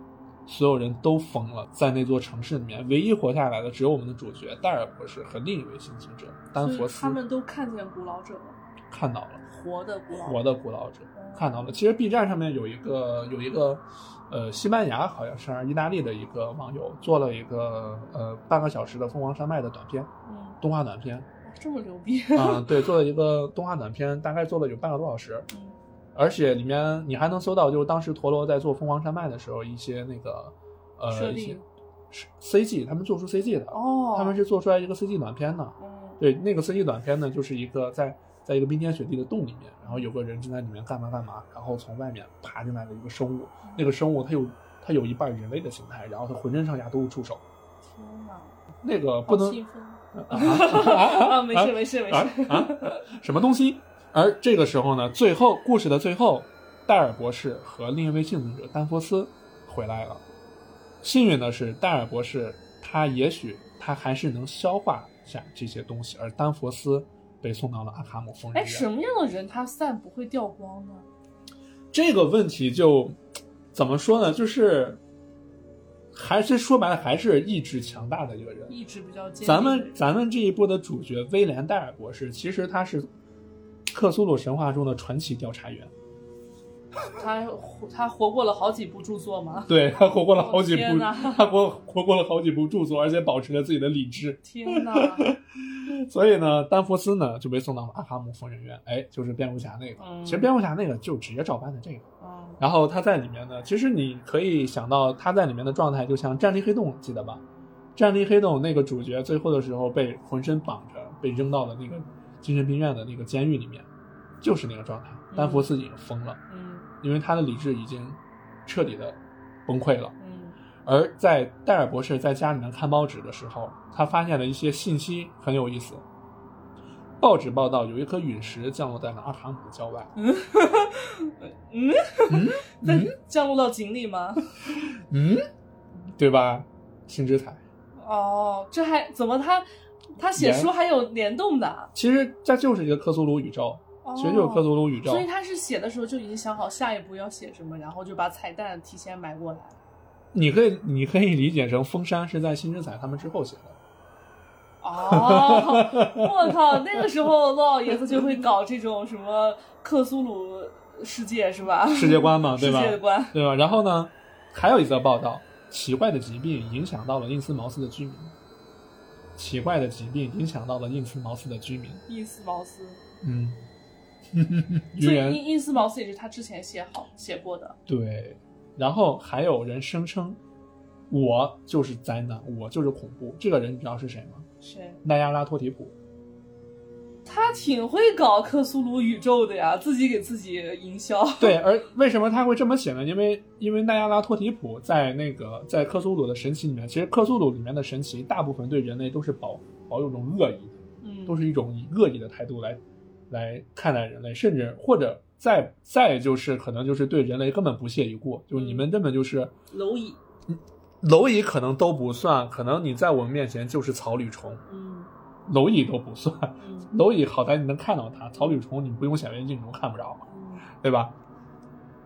所有人都疯了，在那座城市里面，唯一活下来的只有我们的主角戴尔博士和另一位幸存者丹佛所以斯他。们都看见古老者了，看到了，活的古老者。活的古老者看到了。其实 B 站上面有一个有一个，呃，西班牙好像是还是意大利的一个网友做了一个呃半个小时的《凤凰山脉》的短片，嗯，动画短 片这么牛逼。 啊、对，做了一个动画短片，大概做了有半个多小时，嗯而且里面你还能搜到，就是当时陀螺在做《凤凰山脉》的时候一些那个设呃一定些是 CG，他们做出 CG 的，哦，他们是做出来一个 CG 短片的，嗯对，那个 CG 短片呢，就是一个在在一个冰天雪地的洞里面，然后有个人正在里面干嘛干嘛，然后从外面爬进来的一个生物，那个生物它有它有一半人类的形态，然后它浑身上下都是触手，天哪，那个好不能 兴奋。啊啊 啊，没事没事没啊事。啊啊什么东西。而这个时候呢，最后故事的最后，戴尔博士和另一位幸存者丹佛斯回来了。幸运的是，戴尔博士他也许他还是能消化下这些东西，而丹佛斯被送到了阿卡姆疯人哎，院。什么样的人他散不会掉光呢？这个问题就怎么说呢？就是还是说白了，还是意志强大的一个人。意志比较坚定。咱们咱们这一波的主角威廉戴尔博士，其实他是克苏鲁神话中的传奇调查员，他活他活过了好几部著作嘛。对他活过了好几部，哦天哪他活活过了好几部著作，而且保持了自己的理智。 天哪，所以呢，丹佛斯呢就被送到了阿卡姆疯人院，哎，就是蝙蝠侠那个。嗯其实蝙蝠侠那个就直接照搬的这个。嗯然后他在里面呢，其实你可以想到他在里面的状态，就像《战栗黑洞》，记得吧？《战栗黑洞》那个主角最后的时候被浑身绑着，被扔到了那个精神病院的那个监狱里面，就是那个状态。丹佛斯已经疯了，嗯因为他的理智已经彻底的崩溃了。嗯而在戴尔博士在家里面看报纸的时候，他发现了一些信息很有意思。报纸报道有一颗陨石降落在了阿卡姆郊外。嗯，嗯那降落到井里 吗？嗯，对吧？星之彩。哦，这还怎么他他写连书还有联动的啊？其实这就是一个克苏鲁宇宙，哦其实就是克苏鲁宇宙所。以他是写的时候就已经想好下一步要写什么，然后就把彩蛋提前买 过来。你可以你可以理解成风山是在星之彩他们之后写的。哦，我靠，那个时候陆老爷子就会搞这种什么克苏鲁世界是吧？世界观嘛，对哦 世吧？界观，对吧？然后呢，还有一则报道，奇怪的疾病影响到了印斯茅斯的居民。奇怪的疾病影响到了印斯茅斯的居民。伊斯茅斯，嗯， 愚所以人伊伊斯茅斯也是他之前写好写过的。对，然后还有人声称我就是灾难，我就是恐怖。这个人你知道是谁吗？谁？奈亚拉托提普。他挺会搞克苏鲁宇宙的呀，自己给自己营销。 对，而为什么他会这么写呢？因为因为奈亚拉托提普在那个在克苏鲁的神奇里面，其实克苏鲁里面的神奇大部分对人类都是保保有种恶意的，嗯都是一种以恶意的态度来来看待人类，甚至或者再再就是可能就是对人类根本不屑一顾，就是你们根本就是蝼蚁，蝼蚁可能都不算，可能你在我们面前就是草履虫，嗯蝼蚁都不算， 嗯蝼蚁好歹你能看到它，草履虫你不用显微镜你都看不着。嗯对吧？